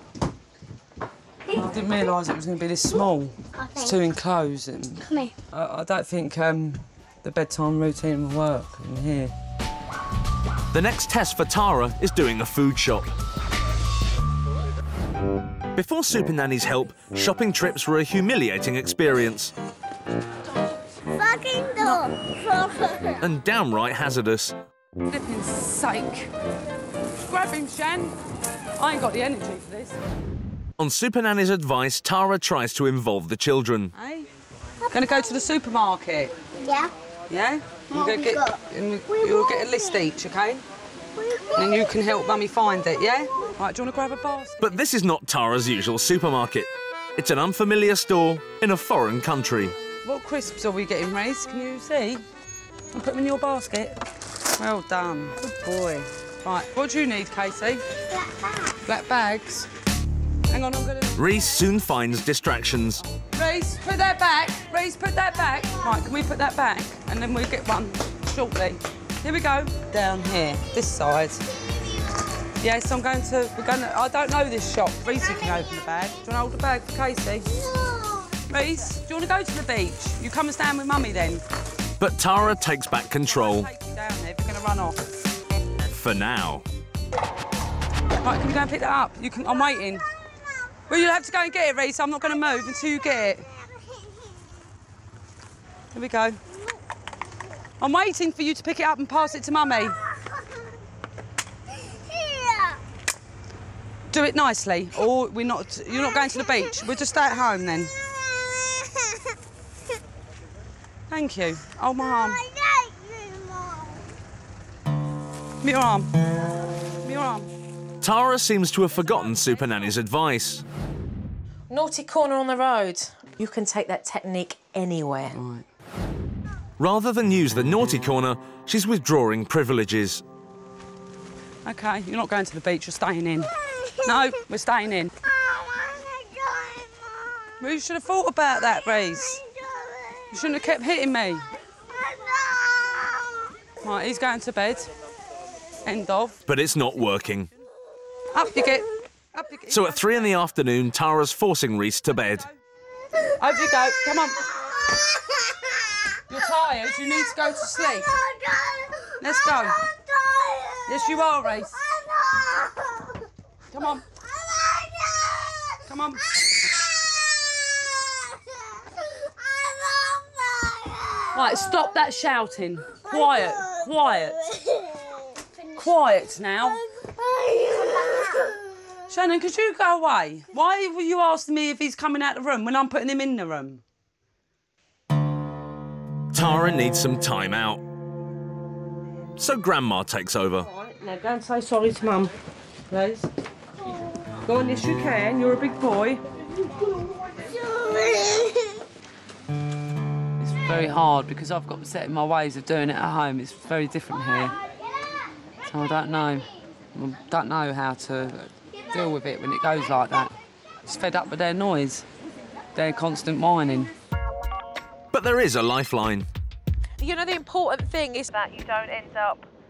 I didn't realise it was going to be this small. It's too enclosed. And Come here. I, I don't think um, the bedtime routine will work in here. The next test for Tara is doing a food shop. Before Super Nanny's help, shopping trips were a humiliating experience. Fuck and downright hazardous. Flipping sake. Grab him, Shan. I ain't got the energy for this. On Super Nanny's advice, Tara tries to involve the children. Hey? Gonna go to the supermarket? Yeah. Yeah? You're What gonna we get, got? and you'll get a list each, okay? And you can help Mummy find it, yeah? Right, do you want to grab a basket? But this is not Tara's usual supermarket. It's an unfamiliar store in a foreign country. What crisps are we getting, Reese? Can you see? I'll put them in your basket. Well done. Good boy. Right, what do you need, Casey? Black bags. Hang on, I'm gonna... Reese soon finds distractions. Reese, put that back. Reese, put that back. Right, can we put that back? And then we'll get one shortly. Here we go. Down here, this side. Yes, I'm going to, we're going to, I don't know this shop. Reese can open the bag. Do you want to hold the bag for Casey? Reese, do you want to go to the beach? You come and stand with Mummy then. But Tara takes back control Take you down there if you're going to run off. for now. Right, can you go and pick that up? You can, I'm waiting. Well, you'll have to go and get it, Reese. I'm not going to move until you get it. Here we go. I'm waiting for you to pick it up and pass it to Mummy. Do it nicely, or we're not. You're not going to the beach. We'll just stay at home then. Thank you. Oh, my arm. Me your arm. Your arm. Tara seems to have forgotten Super Nanny's advice. Naughty corner on the road. You can take that technique anywhere. Rather than use the naughty corner, she's withdrawing privileges. Okay, you're not going to the beach. You're staying in. No, we're staying in. You should have thought about that, Reese. You shouldn't have kept hitting me. Right, he's going to bed. End of. But it's not working. Up you get. Up you get. So at three in the afternoon, Tara's forcing Reese to bed. Over you go. Come on. You're tired. You need to go to sleep. Let's go. Yes, you are, Reese. Come on. Come on. Right, stop that shouting. Quiet, quiet. Quiet now. Shannon, could you go away? Why were you asking me if he's coming out the room when I'm putting him in the room? Tara needs some time out. So Grandma takes over. Now go and say sorry to Mum, please. Go on, yes you can. You're a big boy. It's very hard because I've got set in my ways of doing it at home. It's very different here. So I don't know. I don't know how to deal with it when it goes like that. It's fed up with their noise, their constant whining. But there is a lifeline. You know, the important thing is that you don't end up